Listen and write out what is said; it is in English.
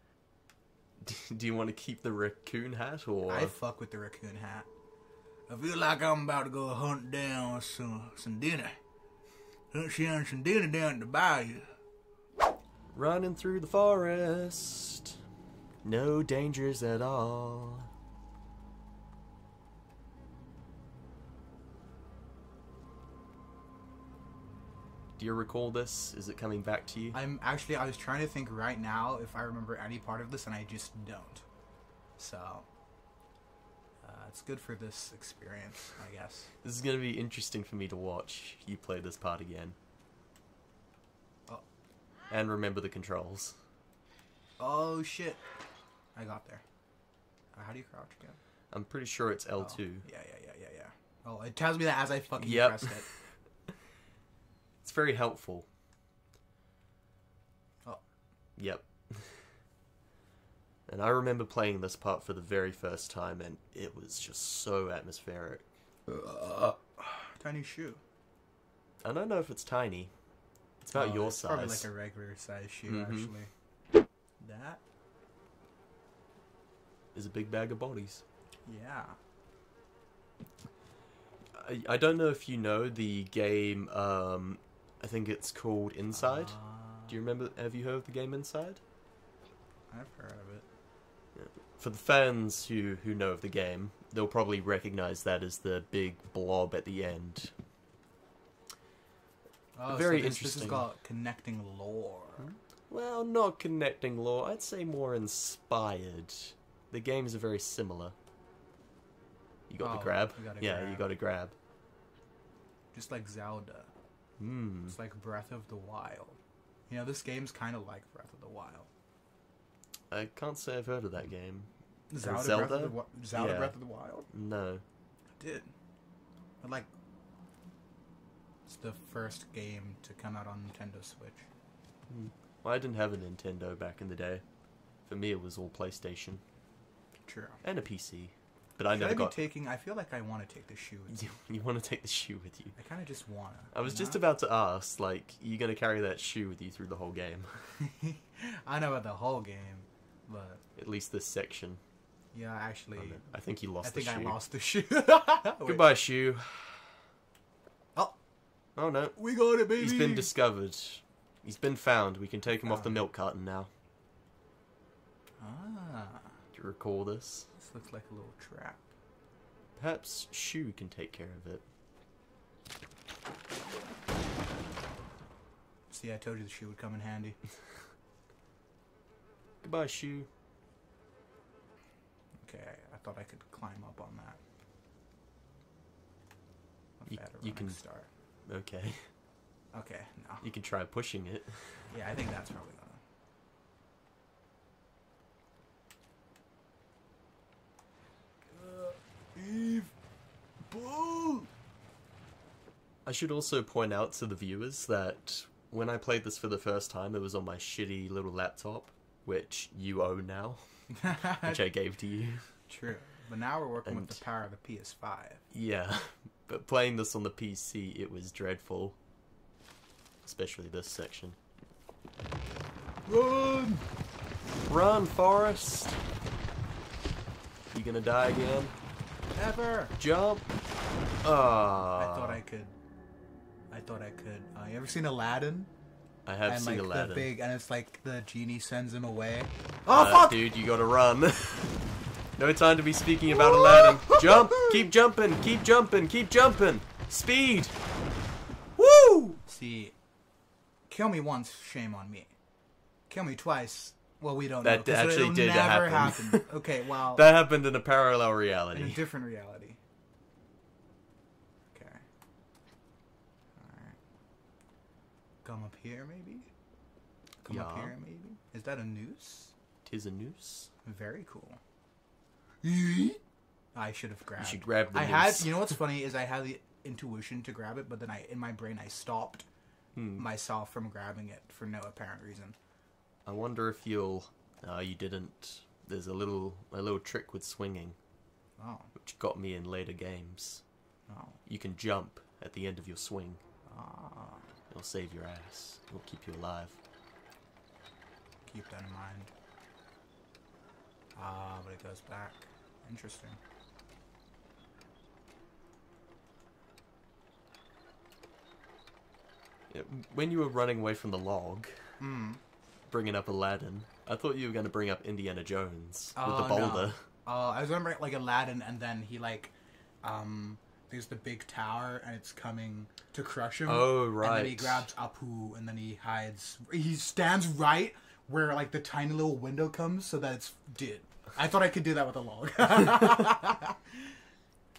Do you want to keep the raccoon hat or? I fuck with the raccoon hat. I feel like I'm about to go hunt down some some dinner. Hunt down some dinner down at the bayou. Running through the forest. No dangers at all. Do you recall this? Is it coming back to you? I'm actually I was trying to think right now if I remember any part of this and I just don't. So uh, it's good for this experience, I guess. This is going to be interesting for me to watch you play this part again. Oh. And remember the controls. Oh shit! I got there. Uh, how do you crouch again? I'm pretty sure it's Oh, L2. yeah, yeah, yeah, yeah, yeah. Oh, it tells me that as I fucking Yep. pressed it. It's very helpful. Oh. Yep. and I remember playing this part for the very first time, and it was just so atmospheric. Tiny shoe. I don't know if it's tiny. It's about Oh, your it's Probably size. like a regular size shoe, Mhm. actually. That? Is a big bag of bodies. Yeah. I, I don't know if you know the game. Um, I think it's called Inside. Uh, Do you remember? Have you heard of the game Inside? I've heard of it. For the fans who who know of the game, they'll probably recognize that as the big blob at the end. Oh, Very so this, This interesting. is called connecting lore. Well, not connecting lore. I'd say more inspired. The games are very similar. You got Oh, the grab. you got yeah, you got a grab. Just like Zelda. Hmm. It's like Breath of the Wild. You know, this game's kind of like Breath of the Wild. I can't say I've heard of that game. Zelda, Breath Zelda? of the, Zelda Yeah. Breath of the Wild? No. I did. But like, it's the first game to come out on Nintendo Switch. Well, I didn't have a Nintendo back in the day. For me, it was all PlayStation True. and a PC. But I Should never I be got. taking? I feel like I want to take the shoe. With you, you want to take the shoe with you? I kind of just wanna. I was just know? about to ask, like, you gonna carry that shoe with you through the whole game? I know about the whole game, but At least this section. Yeah, actually, Oh, no. I think you lost I think the I shoe. lost the shoe. Goodbye, shoe. Oh. Oh no. We got it, baby. He's been discovered. He's been found. We can take him off the Found. milk carton now. ah, recall this? this looks like a little trap. Perhaps Shu can take care of it. See, I told you the shoe would come in handy. Goodbye, Shu. Okay, I thought I could climb up on that. You- you can- start. Okay. Okay, no. You can try pushing it. Yeah, I think that's probably gonna. Eve, bull. I should also point out to the viewers that when I played this for the first time, it was on my shitty little laptop, which you own now, which I gave to you. True, but now we're working with the power of the PS5. Yeah, but playing this on the PC, it was dreadful. Especially this section. Run! Run, Forrest! You gonna die again? Never. Jump! Ah. I thought I could. I thought I could. Uh, you ever seen Aladdin? I have and seen like Aladdin. the big, and it's like the genie sends him away. Oh Uh, fuck! Dude, you gotta run. no time to be speaking about Aladdin. Jump! Keep jumping! Keep jumping! Keep jumping! Speed! Woo! See, kill me once, shame on me. Kill me twice. Well, we don't know. That actually did never happen. Okay, well, That happened in a parallel reality. in a different reality. Okay. Alright. Come up here, maybe? Come up here, maybe? Is that a noose? Tis a noose. Very cool. I should have grabbed. You should grab the I noose. had. You know what's funny is I had the intuition to grab it, but then I, in my brain, I stopped Hmm. myself from grabbing it for no apparent reason. I wonder if you'll. Uh, you didn't. There's a little a little trick with swinging, Oh, which got me in later games. oh, You can jump at the end of your swing. ah. It'll save your ass. It'll keep you alive. Keep that in mind. Ah, but it goes back. Interesting. When you were running away from the log, Hmm. Bringing up Aladdin, I thought you were going to bring up Indiana Jones with Oh, the no. boulder. Oh, I was going to remembering like Aladdin, and then he like, um, there's the big tower, and it's coming to crush him. Oh, right. And then he grabs Abu, and then he hides. He stands right where like the tiny little window comes, so that it's dude. I thought I could do that with a log.